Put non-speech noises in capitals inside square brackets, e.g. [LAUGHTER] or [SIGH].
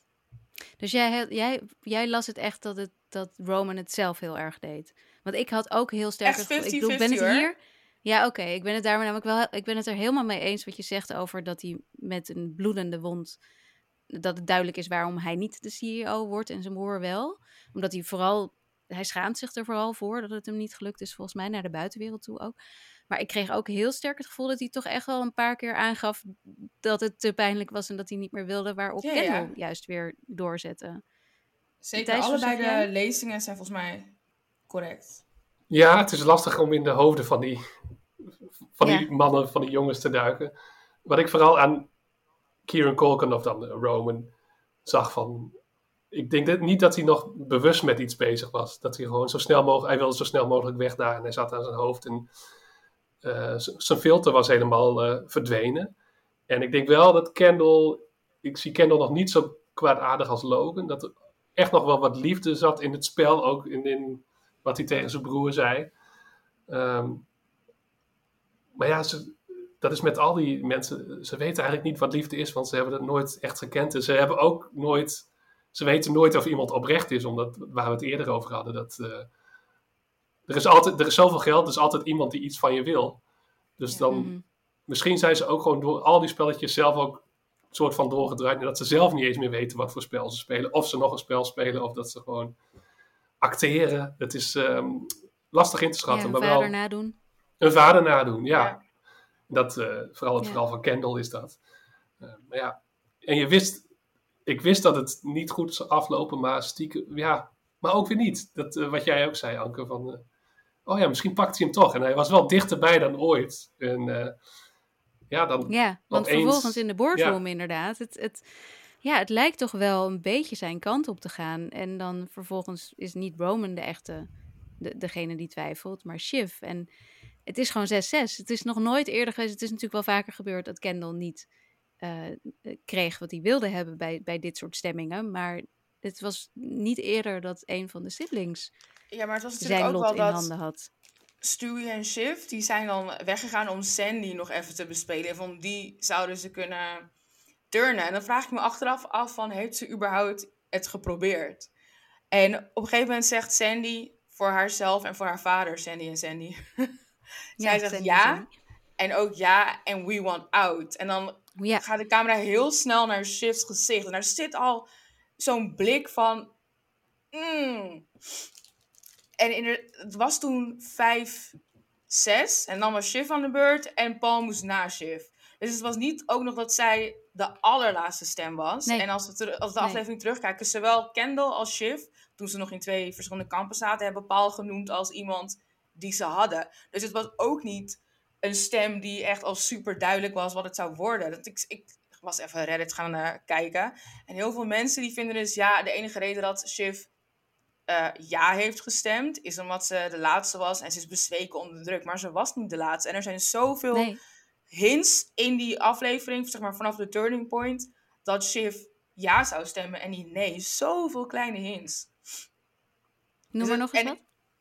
Dus jij, jij, jij las het echt dat, het, dat Roman het zelf heel erg deed. Want ik had ook heel sterk... Echt het gevoel- ik bedoel, ik ben 50-50 het hoor. hier... Ja, oké. Ik ben het daar namelijk wel... Ik ben het er helemaal mee eens wat je zegt over dat hij met een bloedende wond... Dat het duidelijk is waarom hij niet de CEO wordt en zijn broer wel. Omdat hij vooral... Hij schaamt zich er vooral voor dat het hem niet gelukt is, volgens mij, naar de buitenwereld toe ook. Maar ik kreeg ook heel sterk het gevoel dat hij toch echt wel een paar keer aangaf dat het te pijnlijk was en dat hij niet meer wilde, waarop Ja, ja. Kendall juist weer doorzette. Zeker, Thijs, allebei de lezingen zijn volgens mij correct. Ja, het is lastig om in de hoofden van die, van die mannen, van die jongens te duiken. Wat ik vooral aan Kieran Culkin of dan Roman zag van... Ik denk dat, niet dat hij nog bewust met iets bezig was. Dat hij gewoon zo snel mogelijk... Hij wilde zo snel mogelijk weg daar en hij zat aan zijn hoofd. En eh, zijn filter was helemaal eh, verdwenen. En ik denk wel dat Kendall... Ik zie Kendall nog niet zo kwaadaardig als Logan. Dat er echt nog wel wat liefde zat in het spel. Ook in, in wat hij tegen zijn broer zei. Ehm, maar ja, ze, dat is met al die mensen. Ze weten eigenlijk niet wat liefde is, want ze hebben het nooit echt gekend. En ze hebben ook nooit. Ze weten nooit of iemand oprecht is, omdat waar we het eerder over hadden. Dat, eh, er, is altijd, er is zoveel geld, er is altijd iemand die iets van je wil. Dus Ja. dan, Mhm. misschien zijn ze ook gewoon door al die spelletjes zelf ook een soort van doorgedraaid. En dat ze zelf niet eens meer weten wat voor spel ze spelen. Of ze nog een spel spelen, of dat ze gewoon acteren. Het is ehm, lastig in te Ja, schatten. een maar vader wel nadoen. een vader nadoen, ja. Ja. Dat, eh, vooral het Ja. verhaal van Kendall is dat. Eh, maar ja, en je wist, ik wist dat het niet goed zou aflopen, maar stiekem, ja, maar ook weer niet. Dat, eh, wat jij ook zei, Anke, van, eh, oh ja, misschien pakt hij hem toch. En hij was wel dichterbij dan ooit. En uh, ja, dan Ja, want opeens- vervolgens in de boardroom inderdaad, het, het, ja, het lijkt toch wel een beetje zijn kant op te gaan. En dan vervolgens is niet Roman de echte, de, degene die twijfelt, maar Shiv. En het is gewoon 6-6. Het is nog nooit eerder geweest, het is natuurlijk wel vaker gebeurd dat Kendall niet eh, kreeg wat hij wilde hebben bij, bij dit soort stemmingen. Maar het was niet eerder dat een van de siblings Ja, maar het was natuurlijk zijn ook lot wel in dat handen had. Stewie en Shiv, die zijn dan weggegaan om Sandy nog even te bespelen. Van die zouden ze kunnen turnen. En dan vraag ik me achteraf af van, heeft ze überhaupt het geprobeerd? En op een gegeven moment zegt Sandy voor haarzelf en voor haar vader, Sandy en Sandy. [LAUGHS] Zij zegt Sandy, ja, Sandy. en ook ja, en we want out. En dan Ja, gaat de camera heel snel naar Shiv's gezicht. En daar zit al zo'n blik van... mm. En in de- het was toen 5, 6. En dan was Shiv aan de beurt en Paul moest na Shiv. Dus het was niet ook nog dat zij de allerlaatste stem was. Nee. En als we, ter- als we de Nee. aflevering terugkijken, zowel Kendall als Shiv, toen ze nog in twee verschillende kampen zaten, hebben Paul genoemd als iemand die ze hadden. Dus het was ook niet een stem die echt al super duidelijk was wat het zou worden. Dat ik, ik was even Reddit gaan eh, kijken. En heel veel mensen die vinden dus ja, de enige reden dat Shiv eh, ja heeft gestemd, is omdat ze de laatste was en ze is bezweken onder de druk. Maar ze was niet de laatste. En er zijn zoveel nee. Hints in die aflevering, zeg maar vanaf de turning point, dat Shiv ja zou stemmen en niet nee. Zoveel kleine hints. Noem Dus maar nog eens en- wat.